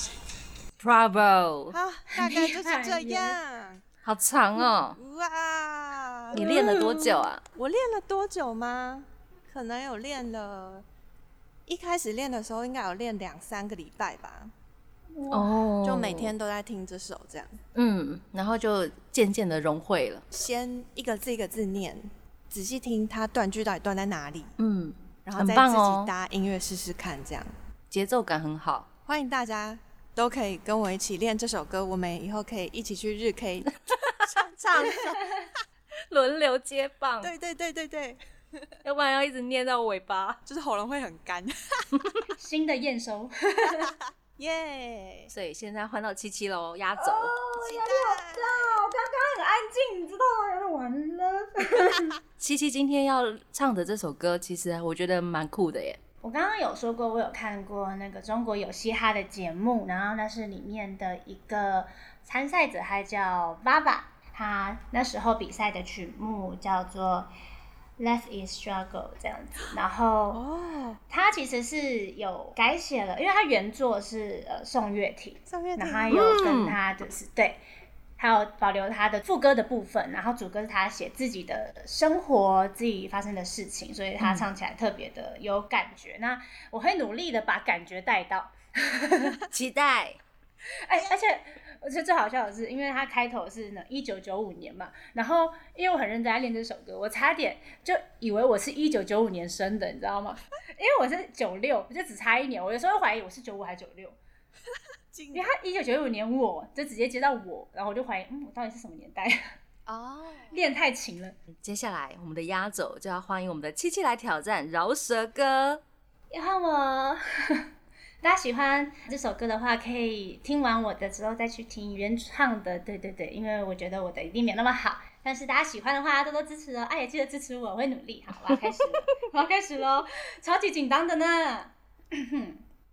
Bravo，好大概就是这样好长哦！哇你练了多久啊？我练了多久吗？可能有练了，一开始练的时候应该有练两三个礼拜吧，哦，就每天都在听这首这样，嗯，然后就渐渐的融会了。先一个字一个字念，仔细听它断句到底断在哪里，嗯，然后很再棒自哦己搭音乐试试看这样。节奏感很好。欢迎大家都可以跟我一起练这首歌，我们以后可以一起去日 K 唱唱。轮流接棒，对对对对对，要不然要一直念到尾巴。就是喉咙会很干。 新的验收，耶、所以现在换到七七喽，压轴。期待。啊我刚刚很安静，你知道吗？完了。七七今天要唱的这首歌，其实我觉得蛮酷的 耶。我刚刚有说过，我有看过那个中国有嘻哈的节目，然后那是里面的一个参赛者，他叫 Vava，他那时候比赛的曲目叫做《Life Is Struggle》这样子，然后哦，他其实是有改写了，因为他原作是呃宋岳庭，上月然听后还有跟他就是、对，还有保留他的副歌的部分，然后主歌是他写自己的生活、自己发生的事情，所以他唱起来特别的有感觉。那我会努力的把感觉带到，期待。哎，而且我觉得最好笑的是，因为他开头是呢一九九五年嘛，然后因为我很认真在练这首歌，我差点就以为我是一九九五年生的，你知道吗？因为我是九六，就只差一年，我有时候会怀疑我是九五还是九六。因进为他一九九五年我就直接接到我，然后我就怀疑，嗯，我到底是什么年代？ 哦，练太勤了，接下来我们的压轴就要欢迎我们的七七来挑战饶舌歌。然后我。 大家喜欢这首歌的话，可以听完我的之后再去听原唱的。对对对，因为我觉得我的一定没有那么好，但是大家喜欢的话多多支持哦。哎，也记得支持我，我会努力。好，我要开始了，我要开始喽，超级紧张的呢。